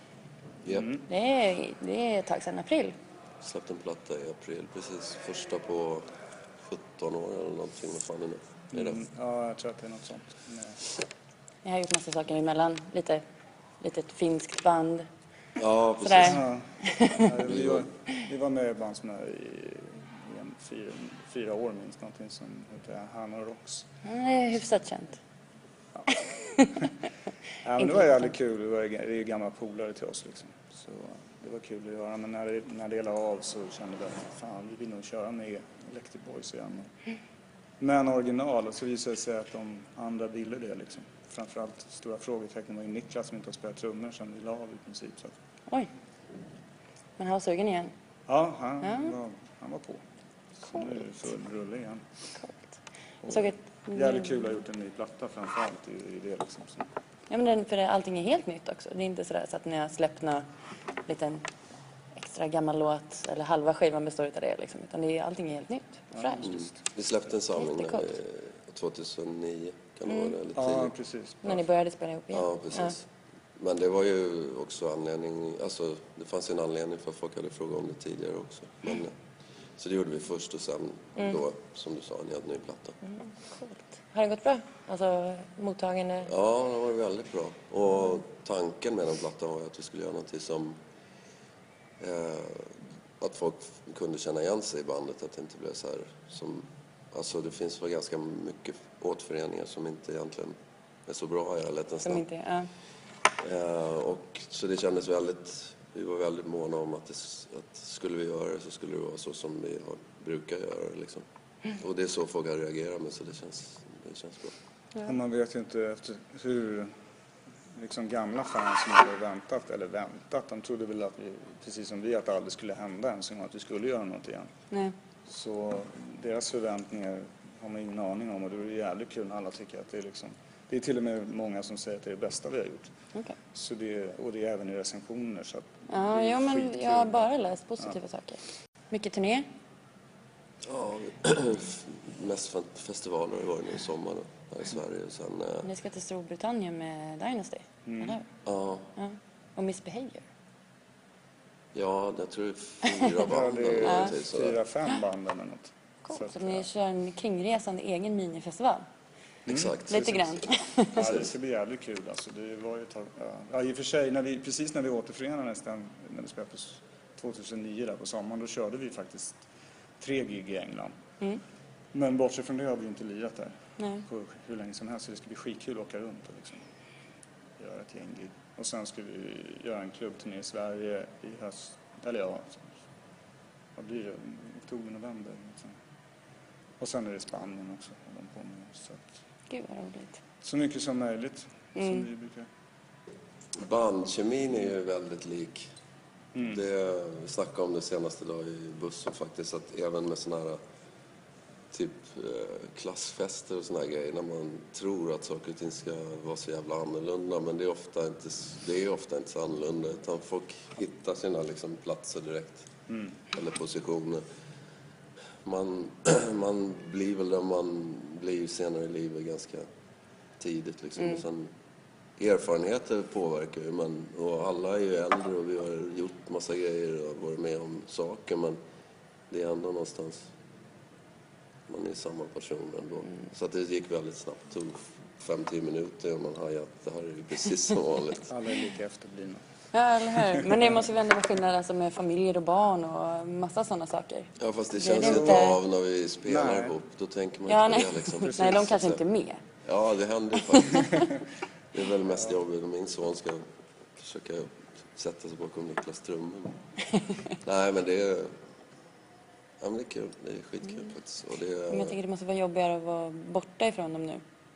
Japp, Det är, det är ett tag sedan, april. släppte en platta i april precis. Första på 17 år eller någonting. Vad fan är det? Är det? Mm, ja, jag tror att det är något sånt. Nej. Ni har gjort massa saker emellan. Lite, litet finskt band. Ja, precis. Ja. Ja, vi, var, vi var med i Bandsmö i, fyra, fyra år minst, någonting som heter Hanna Rocks. Mm, Det är hyfsat känt. Ja, men det var jävligt kul, det, var, det är ju gamla polare till oss liksom. Så det var kul att göra, men när det, när det la av så kände vi att fan, vi vill nog köra med Electric Boys igen. Men original, och så visade det sig att de andra ville det liksom. Framförallt stora frågetecken var ju Niklas som inte har spelat trummor sen vi la av i princip. Så Oj. Men han var sugen igen. ja, han, Ja. Var, han var på. Så nu är det full rulle igen. Coolt. Jag såg ett... Jävligt kul att ha gjort en ny platta framförallt i, i det liksom. Så. Ja, men den, för det, allting är helt nytt också. Det är inte sådär så att ni har släppt någon liten extra gammal låt eller halva skivan består av det liksom. Utan det är, allting är helt nytt. Fräscht. Vi släppte en samling Jättecoolt. eh, 2009, kan det vara det? Eller 10? Ja, precis. När ni började spela ihop igen. Ja, precis. Men det var ju också anledning, alltså det fanns ju en anledning för att folk hade frågat om det tidigare också. Men, så det gjorde vi först och sen då, som du sa, en helt ny platta. Coolt. Har det gått bra? Alltså mottagande? Ja, det var väldigt bra. Och tanken med den plattan var att vi skulle göra någonting som... Eh, att folk kunde känna igen sig i bandet, att det inte blev så här som... Alltså det finns väl ganska mycket återföreningar som inte egentligen är så bra Som nästan. inte, ja. Eh, och så det kändes väldigt... Vi var väldigt måna om att, det, att skulle vi göra det så skulle det vara så som vi har, brukar göra det liksom. Och det är så folk har reagerat med så det känns, det känns bra. Och man vet ju inte efter hur liksom gamla fans som hade väntat, eller väntat, de trodde väl att vi, precis som vi, att det aldrig skulle hända ens en gång, att vi skulle göra något igen. Nej. Så deras förväntningar har man ingen aning om och det jävligt kul när alla tycker att det är liksom, det är till och med många som säger att det är det bästa vi har gjort. Okej. Så det, och det är även i recensioner så att Ja, ja, men skitkul. jag har bara läst positiva saker. Mycket turné. Ja, mest fe- festivaler har det varit nu i sommar här i Sverige. Och sen, eh, Ni ska till Storbritannien med Dynasty, eller hur? ja, Ja. Och Misbehavior. ja, jag tror det är fyra Ja, band det eller är någonting fyra, fem band eller något. Coolt. Så Så, att, ni ja. kör en kringresande egen minifestival. Exakt. Lite grann. Ja, det ska bli jävligt kul alltså. Det var ju ett tag, ja. ja, i och för sig, när vi, precis när vi återförenades den, när vi spelade på s- 2009 där på sommaren, då körde vi faktiskt tre gig i England. Mm. Men bortsett från det har vi inte lirat där Nej. på hur länge som helst. Så det ska bli skitkul att åka runt och liksom göra ett gäng gig. Och sen ska vi göra en klubbturné i Sverige i höst, eller ja, vad blir det? Oktober, november. Liksom. Och sen är det Spanien också. de på med. Så, att, Gud vad roligt. så mycket som möjligt, Mm. som vi brukar. Bandkemin är ju väldigt lik. Mm. Det, vi snackade om det senaste dag i bussen faktiskt, att även med sådana här typ eh, klassfester och såna här grejer, när man tror att saker och ting ska vara så jävla annorlunda, men det är ofta inte, det är ofta inte så annorlunda, utan folk hittar sina liksom, platser direkt, Mm. eller positioner. Man, man blir väl där man blir senare i livet ganska tidigt liksom. Mm. Och sen, erfarenheter påverkar ju, men, och alla är ju äldre och vi har gjort massa grejer och varit med om saker, men det är ändå någonstans, man är samma person ändå. Mm. Så att det gick väldigt snabbt, det tog 5-10 minuter och man hajade att det här är ju precis som vanligt. Alla är lika efterblivna. Ja, eller hur? Men det måste väl ändå vara skillnad alltså med familjer och barn och massa sådana saker. Ja fast det känns inte- inte av när vi spelar Nej. ihop, då tänker man Ja, inte nej. på det liksom. nej, de kanske inte är med. Ja, det händer ju faktiskt. Det är väl mest jobbigt om min son ska försöka sätta sig bakom Niklas trummor. Nej, men det är... Ja, men det är kul. Det är skitkul faktiskt. Och det Men jag är... tänker det måste vara jobbigare att vara borta ifrån dem nu.